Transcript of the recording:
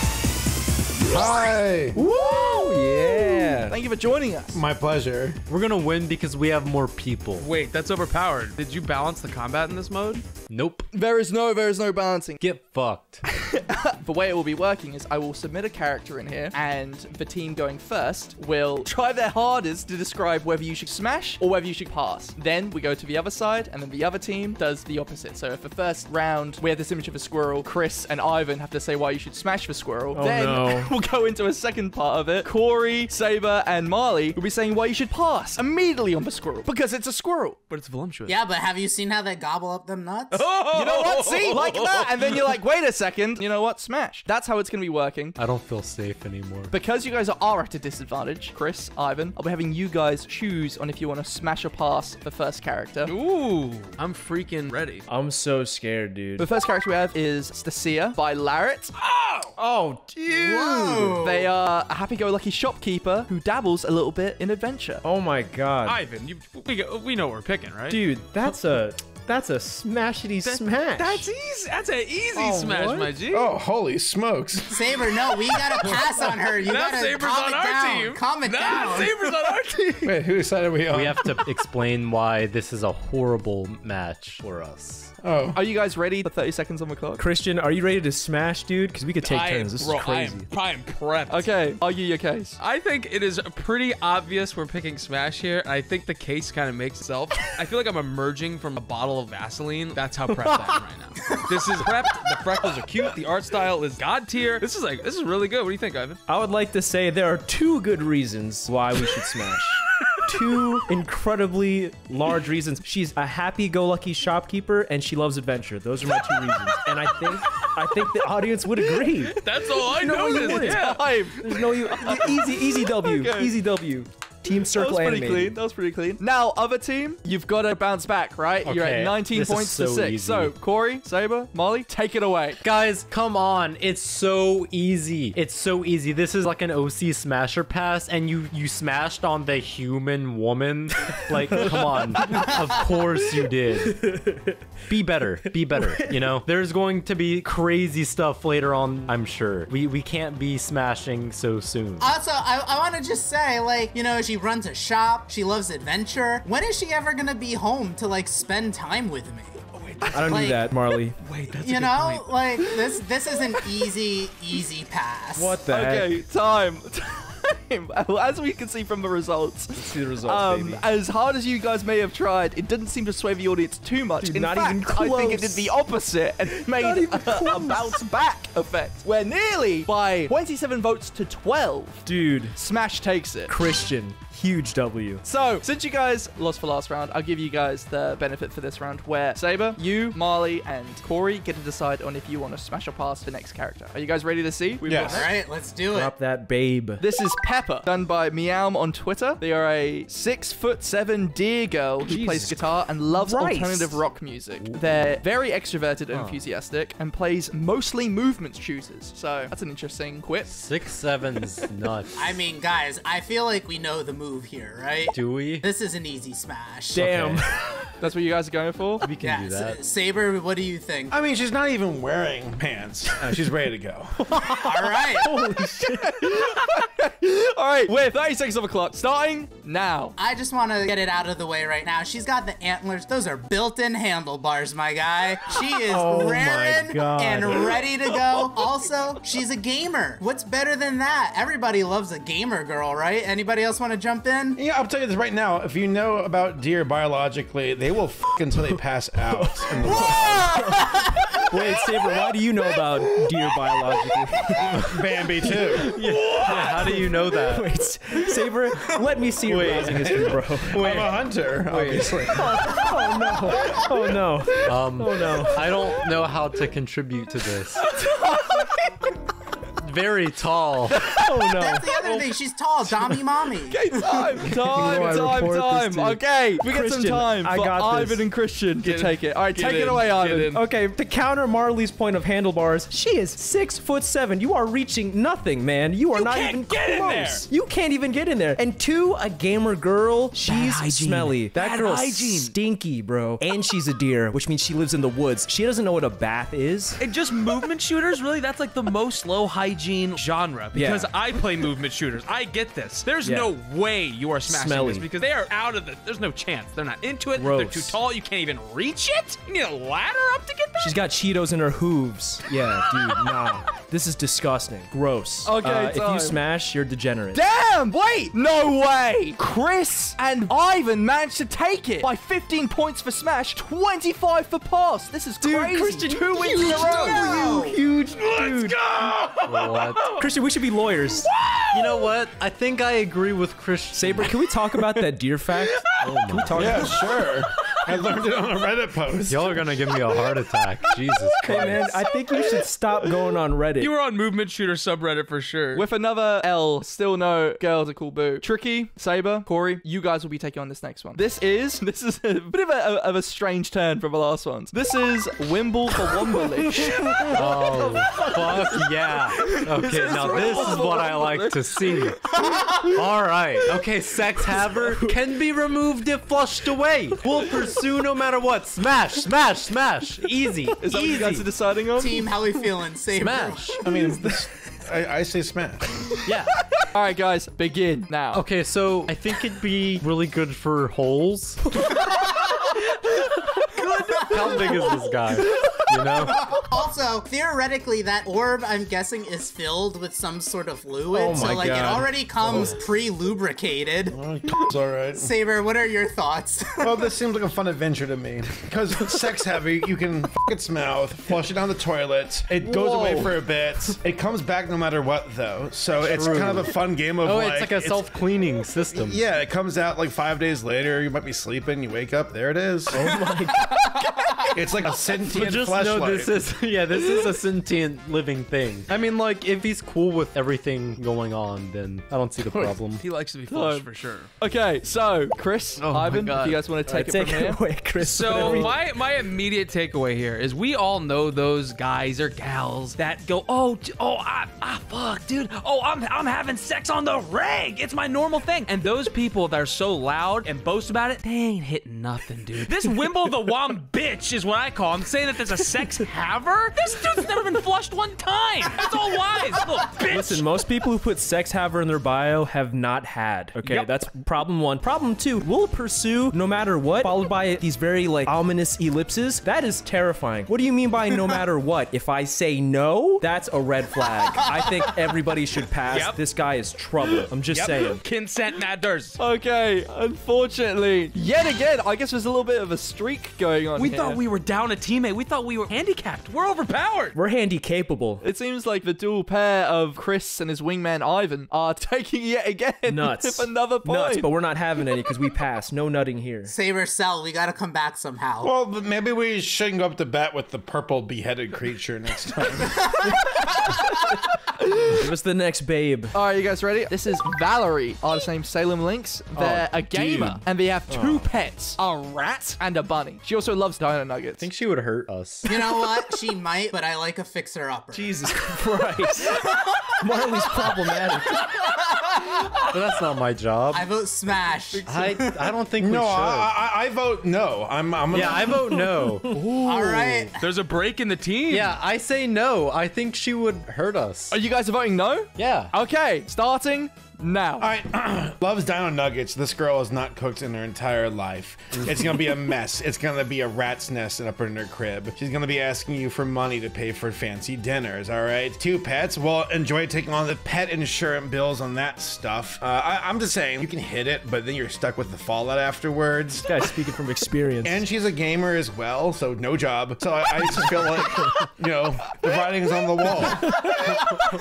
Hi. Woo! Yeah. Thank you for joining us. My pleasure. We're gonna win because we have more people. Wait, that's overpowered. Did you balance the combat in this mode? Nope. There is no, there is no balancing. Get fucked. The way it will be working is I will submit a character in here, and the team going first will try their hardest to describe whether you should smash or whether you should pass. Then we go to the other side, and then the other team does the opposite. So if the first round we have this image of a squirrel, Chris and Ivan have to say why you should smash the squirrel. Oh, then no. we'll go into a second part of it. Corey, Saber, and Marley will be saying why you should pass immediately on the squirrel because it's a squirrel. But it's voluptuous. Yeah, but have you seen how they gobble up them nuts? You know what? See, like that, and then you're like, wait a second. You know what? Smash. That's how it's gonna be working. I don't feel safe anymore. Because you guys are at a disadvantage, Chris, Ivan, I'll be having you guys choose on if you want to smash or pass the first character. Ooh, I'm freaking ready. I'm so scared, dude. The first character we have is Stasia by Larret. Ah! Oh, dude. Whoa. They are a happy-go-lucky shopkeeper who dabbles a little bit in adventure. Oh my god. Ivan, you, we, we know what we're picking, right? Dude, that's a that's a smashity smash. That's easy. That's an easy Oh, smash, what? my G. Oh, holy smokes. Saber, no, we gotta pass on her. You Now gotta Saber's calm on it our down. team. Calm it Now down. Saber's on our team. Wait, who decided we on? We have to explain why this is a horrible match for us. Oh. Are you guys ready for 30 seconds on the clock? Christian, are you ready to smash, dude? Because we could take I am- turns. This bro, is crazy. I am, I am prepped. Okay, argue your case. I think it is pretty obvious we're picking Smash here. I think the case kind of makes itself. I feel like I'm emerging from a bottle of Vaseline. That's how prepped I am right now. This is prepped. The freckles are cute. The art style is god tier. This is like this is really good. What do you think, Ivan? I would like to say there are two good reasons why we should smash. Two incredibly large reasons. She's a happy-go-lucky shopkeeper and she loves adventure. Those are my two reasons. And I think I think the audience would agree. That's all I No, you wouldn't. There's no you easy easy W. Okay. Easy W. Team That was pretty clean. That was pretty clean. Now, other team, you've got to bounce back, right? You're at 19 this is points to 6. easy. So, Corey, Saber, Molly, take it away. Guys, come on. It's so easy. It's so easy. This is like an OC smasher pass and you you smashed on the human woman. Like, come on. Of course you did. Be better. Be better, you know? There's going to be crazy stuff later on, I'm sure. We we can't be smashing so soon. Also, I, I want to just say, like, you know, she runs a shop. She loves adventure. When is she ever gonna be home to like spend time with me? I don't Like- need that, Marley. Wait, that's You know, like this. This is an easy, easy pass. What the heck? Okay, time. Time. As we can see from the results, Let's see the results, um, baby. as hard as you guys may have tried, it didn't seem to sway the audience too much. Dude, In not fact, even I think it did the opposite and made a, a bounce back effect, where nearly by 27 votes to 12, Dude, Smash takes it. Christian, huge W. So, since you guys lost for last round, I'll give you guys the benefit for this round where Saber, you, Marley, and Corey get to decide on if you want to smash or pass the next character. Are you guys ready to see? We've Yes. got- All right, let's do it. Drop that babe. This is Pepper, done by Meowm on Twitter. They are a six foot seven deer girl who plays guitar and loves Christ. alternative rock music. They're very extroverted and enthusiastic and plays mostly movements choosers. So that's an interesting quip. Six sevens nuts. I mean, guys, I feel like we know the move here, right? Do we? This is an easy smash. Damn. That's what you guys are going for? We can Yeah, do that. Saber, what do you think? I mean, she's not even wearing pants. Uh, she's ready to go. All right. Holy shit. All right, with 30 seconds of a clock, starting now. I just want to get it out of the way right now. She's got the antlers. Those are built-in handlebars, my guy. She is Oh my raring God. and ready to go. Also, she's a gamer. What's better than that? Everybody loves a gamer girl, right? Anybody else want to jump in? Yeah, I'll tell you this right now. If you know about deer biologically, they will f until they pass out. in the. Wait, Saber, why do you know about deer biologically? Bambi too. Yeah, how do you know that? Wait, Saber, let me see your Wait. browsing history, bro. I'm a hunter, obviously. Oh no. Oh no. Um, Oh no. I don't know how to contribute to this. Very tall. Oh no. That's the other thing. She's tall. Dommy mommy. Okay, time, time, I time, time. Okay, we get some Christian, time I for got Ivan this. and Christian to Get- take it. All right, get take it away, Ivan. Okay, to counter Marley's point of handlebars, she is six foot seven. You are reaching nothing, man. You are not can't even get in close. You can't even get in there. And two, a gamer girl, she's hygiene. smelly. That Bad girl's hygiene. stinky, bro. And she's a deer, which means she lives in the woods. She doesn't know what a bath is. And just movement shooters, really? That's like the most low hygiene genre. Because Yeah. I play movement shooters. I get this. There's Yeah. no way you are smashing Smelly. this because they are out of the. There's no chance. They're not into it. They're too tall. You can't even reach it. You need a ladder up to get there. She's got Cheetos in her hooves. Yeah, dude, nah. This is disgusting. Gross. Okay, Uh, if you smash, you're degenerate. Damn, wait! No way! Chris and Ivan managed to take it by 15 points for smash, 25 for pass. This is crazy. Christian, Two wins in a row. Yo. Huge dude. What? Christian, we should be lawyers. You know what? I think I agree with Chris. Saber, can we talk about that deer fact? Oh can we talk Yeah, sure. I learned it on a Reddit post. Y'all are gonna give me a heart attack. Jesus Christ. Hey Christ. man, I think you should stop going on Reddit. You were on movement shooter subreddit for sure. With another L, still no girl to cool boo. Tricky, Saber, Corey, you guys will be taking on this next one. This is this is a bit of a, of a strange turn from the last ones. This is Wimble for Wombelisch. Oh, fuck yeah. Okay, now this is what I like to see. All right. Okay, sex haver can be removed if flushed away. We'll pursue no matter what. Smash, smash, smash. Easy. Is that what you guys are deciding on? Team, how we feeling? Saber. Smash. I mean, this, I, I say smash. Yeah. All right, guys, begin now. Okay, so I think it'd be really good for holes. How big is this guy? You know? Also, theoretically, that orb, I'm guessing, is filled with some sort of fluid. Oh so, my like, it already comes oh. pre-lubricated. Oh, it's all right. Saber, what are your thoughts? Well, this seems like a fun adventure to me. Because sex heavy, you can f its mouth, flush it down the toilet. It goes away for a bit. It comes back no matter what, though. So it's kind of a fun game of Oh, like. it's like a self-cleaning system. Yeah, it comes out like five days later. You might be sleeping. You wake up. There it is. Oh my god! It's like a But sentient just know flashlight. this is yeah, this is a sentient living thing. I mean, like if he's cool with everything going on, then I don't see the problem. he likes to be flushed for sure. Okay, so Chris, Oh Ivan, God. if you guys want to take it Take from it here. away, Chris. So my my immediate takeaway here is we all know those guys or gals that go, oh, d- oh, ah, ah, fuck, dude, oh, I'm I'm having sex on the reg. It's my normal thing. And those people that are so loud and boast about it, they ain't hitting nothing, dude. This Wimble the Wom bitch is what I call him, saying that there's a sex haver. This dude's never been flushed one time. That's all lies, little bitch. Listen, most people who put sex haver in their bio have not had. Okay, Yep. that's problem one. Problem two, we'll pursue no matter what, followed by these very like ominous ellipses. That is terrifying. What do you mean by no matter what? If I say no, that's a red flag. I think everybody should pass. Yep. This guy is trouble. I'm just saying. Consent matters. Okay, unfortunately, yet again, I guess there's a little bit of a streak going on We here. thought we were down a teammate. We thought we were handicapped. We're overpowered. We're handy capable. It seems like the dual pair of Chris and his wingman Ivan are taking yet again Nuts. with another point. Nuts, but we're not having any because we pass. No nutting here. Saber, sell. We gotta come back somehow. Well, maybe we shouldn't go up to bat with the purple beheaded creature next time. Give us the next babe. All right, you guys ready? This is Valerie, artist named Salem Lynx. Oh, They're Oh, a gamer, dude. and they have two oh. pets, a rat and a bunny. She also loves dino nuggets. I think she would hurt us. You know what? She might, but I like a fixer-upper. Jesus Christ. Marley's problematic. But that's not my job. I vote smash. I I don't think we No, should. I, I, I vote no. I'm. I'm gonna, yeah, I vote no. All right. There's a break in the team. yeah, I say no. I think she would hurt us. Are you guys voting no? Yeah. Okay, starting now. All right, loves Dino Nuggets. This girl has not cooked in her entire life. It's gonna be a mess. It's gonna be a rat's nest up in her crib. She's gonna be asking you for money to pay for fancy dinners. All right, two pets. Well, enjoy taking on the pet insurance bills on that stuff. Uh, I, I'm just saying, you can hit it, but then you're stuck with the fallout afterwards. Guys, speaking from experience. And she's a gamer as well, so no job. So I, I just feel like, you know, the writing's on the wall.